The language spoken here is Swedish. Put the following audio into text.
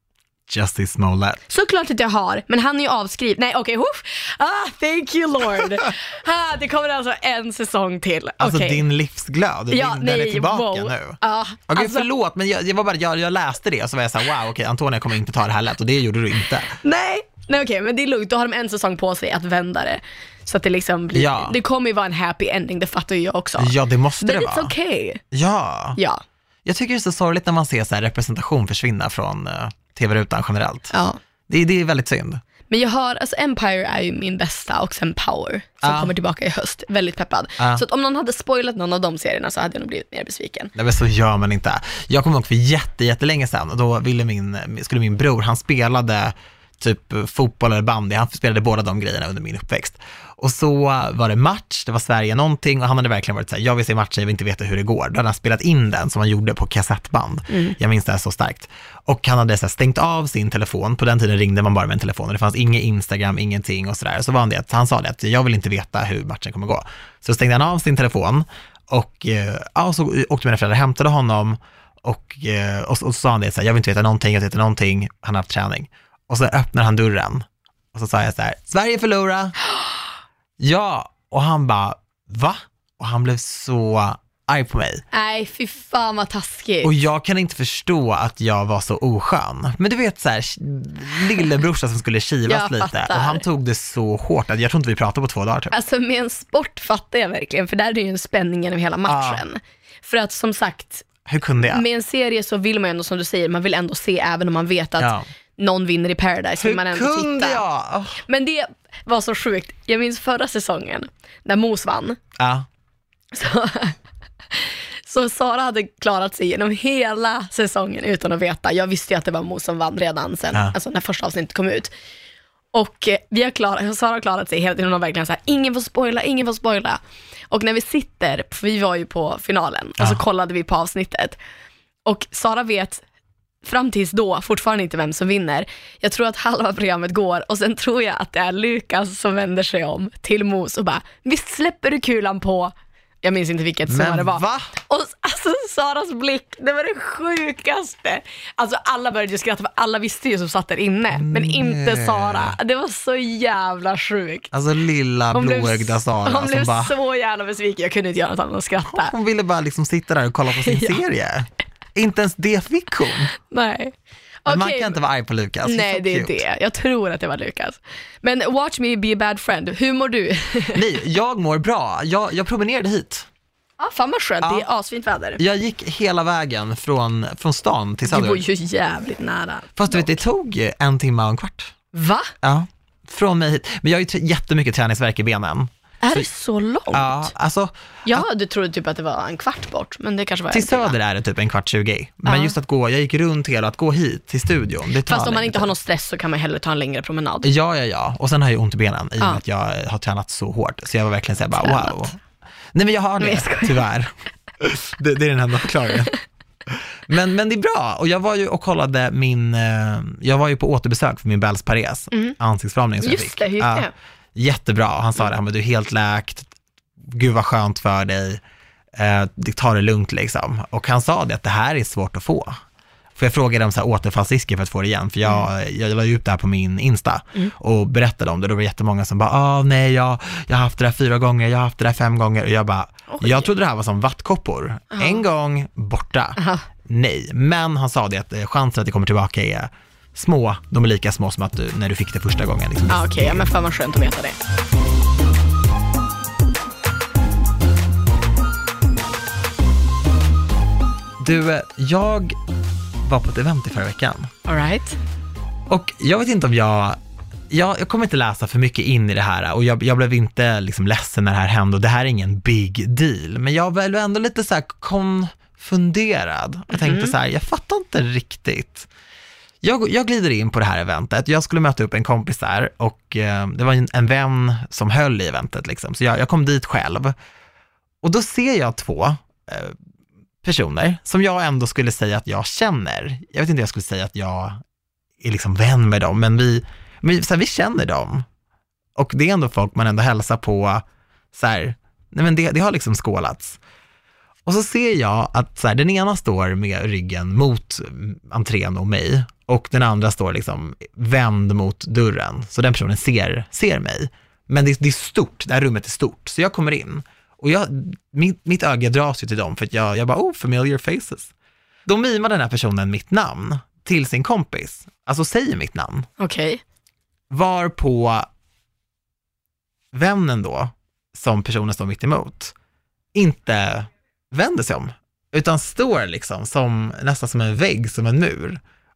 Justice Smollett. Såklart att jag har, men han är ju avskriven. Nej okej, okay, ah, thank you lord. ah, det kommer alltså en säsong till. Alltså Okej. din livsglöd, Ja, din, den är nej, tillbaka wow. nu. Ja, Okej, alltså, förlåt, men jag, jag, var bara, jag, jag läste det och så var jag så här, wow, okej, Antonia kommer inte ta det här lätt och det gjorde du inte. nej, nej okej, men det är lugnt. Då har de en säsong på sig att vända det. Så att det liksom blir, Ja. det kommer ju vara en happy ending, det fattar ju jag också. Ja, det måste men det it's vara. okay. Ja. Ja. Jag tycker det är så sorgligt när man ser så här representation försvinna från eh, tv-rutan generellt. ja. Det, det är väldigt synd. Men jag har, alltså Empire är ju min bästa och sen Power som Ja. kommer tillbaka i höst. Väldigt peppad. Ja. Så att om någon hade spoilat någon av de serierna så hade jag nog blivit mer besviken. Nej men så gör man inte. Jag kommer ihåg för jätte, jättelänge sedan, och då ville min, skulle min bror, han spelade typ fotboll eller bandy, han spelade båda de grejerna under min uppväxt. Och så var det match, det var Sverige någonting och han hade verkligen varit såhär, jag vill se matchen, jag vill inte veta hur det går. Då hade han spelat in den som han gjorde på kassettband. Jag minns det här så starkt. Och han hade så här stängt av sin telefon, på den tiden ringde man bara med en telefon och det fanns inget Instagram, ingenting och sådär. Så var han det, att- han sa det att jag vill inte veta hur matchen kommer gå. Så stängde han av sin telefon och eh, ja, så åkte mina föräldrar och hämtade honom och, eh, och, så- och så sa han det så här, jag vill inte veta någonting, jag vill inte veta någonting, han har haft träning. Och så öppnar han dörren och så sa jag så här, Sverige förlora. ja, och han bara, va? Och han blev så arg på mig. Nej, fy fan vad taskigt. Och jag kan inte förstå att jag var så oskön. Men du vet så här, lillebrorsan som skulle kivas Jag lite. fattar. Och han tog det så hårt att jag tror inte vi pratade på två dagar typ. Alltså med en sport fattar jag verkligen, för där är det ju en spänning genom hela matchen. För att som sagt, Hur kunde jag? med en serie så vill man ju ändå som du säger, man vill ändå se även om man vet att Ja. någon vinner i Paradise. Vill man Hur ändå kunde titta. jag? Åh. Men det var så sjukt, jag minns förra säsongen när Mos vann, Ja. så, så Sara hade klarat sig genom hela säsongen utan att veta. Jag visste ju att det var Mos som vann redan sen, Ja. alltså när första avsnittet kom ut. Och eh, vi har klarat, Sara har klarat sig hela tiden, hon har verkligen såhär, ingen får spoila, ingen får spoila. Och när vi sitter, för vi var ju på finalen, och så Ja. kollade vi på avsnittet. Och Sara vet fram tills då fortfarande inte vem som vinner. Jag tror att halva programmet går och sen tror jag att det är Lukas som vänder sig om till Mos och bara, visst släpper du kulan på, jag minns inte vilket som Men det var. va? Och s- alltså Saras blick, det var det sjukaste. Alltså alla började ju skratta för alla visste ju som satt där inne, men inte Mm, Nej. Sara. Det var så jävla sjukt. Alltså lilla Hon blev, blåögda Sara hon som blev bara, så jävla besviken, jag kunde inte göra något annat än att skratta. hon ville bara liksom sitta där och kolla på sin Ja. serie. Inte ens det fick hon. Nej. Men man Okej. kan inte vara arg på Lukas. He's Nej, so det är cute. det. Jag tror att det var Lukas. Men watch me be a bad friend. Hur mår du? Nej, jag mår bra. Jag, jag promenerade hit. ah, fan vad skönt, Ja. det är asfint väder. Jag gick hela vägen från, från stan till Du bor Söderort. ju jävligt nära. Fast du vet, det tog en timme och en kvart. Va? Ja, från mig hit. Men jag har ju t- jättemycket träningsvärk i benen. Är det så långt? Ja, alltså Ja, du trodde typ att det var en kvart bort, men det kanske var till en timme. Söder är det typ en kvart 20. Men Ja. just att gå, jag gick runt hela, att gå hit till studion, det tar Fast om man längre inte tid. har någon stress så kan man hellre ta en längre promenad. Alltså, Ja, ja, ja. Och sen har jag ju ont i benen i och med Ja. att jag eh, har tränat så hårt. Så jag var verkligen såhär bara Tränat. wow. Nej men jag har det, jag skojar. tyvärr. Det, det är den enda förklaringen. Men, men det är bra. Och jag var ju och kollade min, eh, jag var ju på återbesök för min Bell's Pares, ansiktsframning som jag Mm. Just fick. det, hur gick Ja. det? Jättebra. Och Han sa det, han bara, du är helt läkt, gud vad skönt för dig, eh, ta det lugnt liksom. Och han sa det att det här är svårt att få. För jag frågade om så här återfallsrisker för att få det igen, för jag, Mm. jag la ju upp det här på min Insta och berättade om det. Då var det jättemånga som bara, ah nej, jag, jag har haft det där fyra gånger, jag har haft det där fem gånger. Och jag bara, Oj. jag trodde det här var som vattkoppor. En gång, borta. Nej, men han sa det att eh, chansen att det kommer tillbaka är små, de är lika små som att du, när du fick det första gången. Liksom. Ja, okej, ja, men fan vad skönt att veta det. Du, eh, jag var på ett event i förra veckan Alright. och jag vet inte om jag, jag, jag kommer inte läsa för mycket in i det här och jag, jag blev inte liksom ledsen när det här hände och det här är ingen big deal, men jag blev ändå lite så här konfunderad och tänkte så här, jag fattar inte riktigt. Jag, jag glider in på det här eventet, jag skulle möta upp en kompis där och eh, det var en, en vän som höll i eventet liksom, så jag, jag kom dit själv och då ser jag två eh, personer som jag ändå skulle säga att jag känner. Jag vet inte om jag skulle säga att jag är liksom vän med dem, men vi, vi, så här, vi känner dem. Och det är ändå folk man ändå hälsar på, så här, Nej, men det, det har liksom skålats. Och så ser jag att så här, den ena står med ryggen mot entrén och mig och den andra står liksom vänd mot dörren. Så den personen ser, ser mig. Men det, det är stort, det här rummet är stort. Så jag kommer in och jag, mitt, mitt öga dras ju till dem för att jag, jag bara, oh, familiar faces. Då mimar den här personen mitt namn till sin kompis, alltså säger mitt namn. Okej. Var på vännen då, som personen står mitt emot, inte vänder sig om, utan står liksom som, nästan som en vägg, som en mur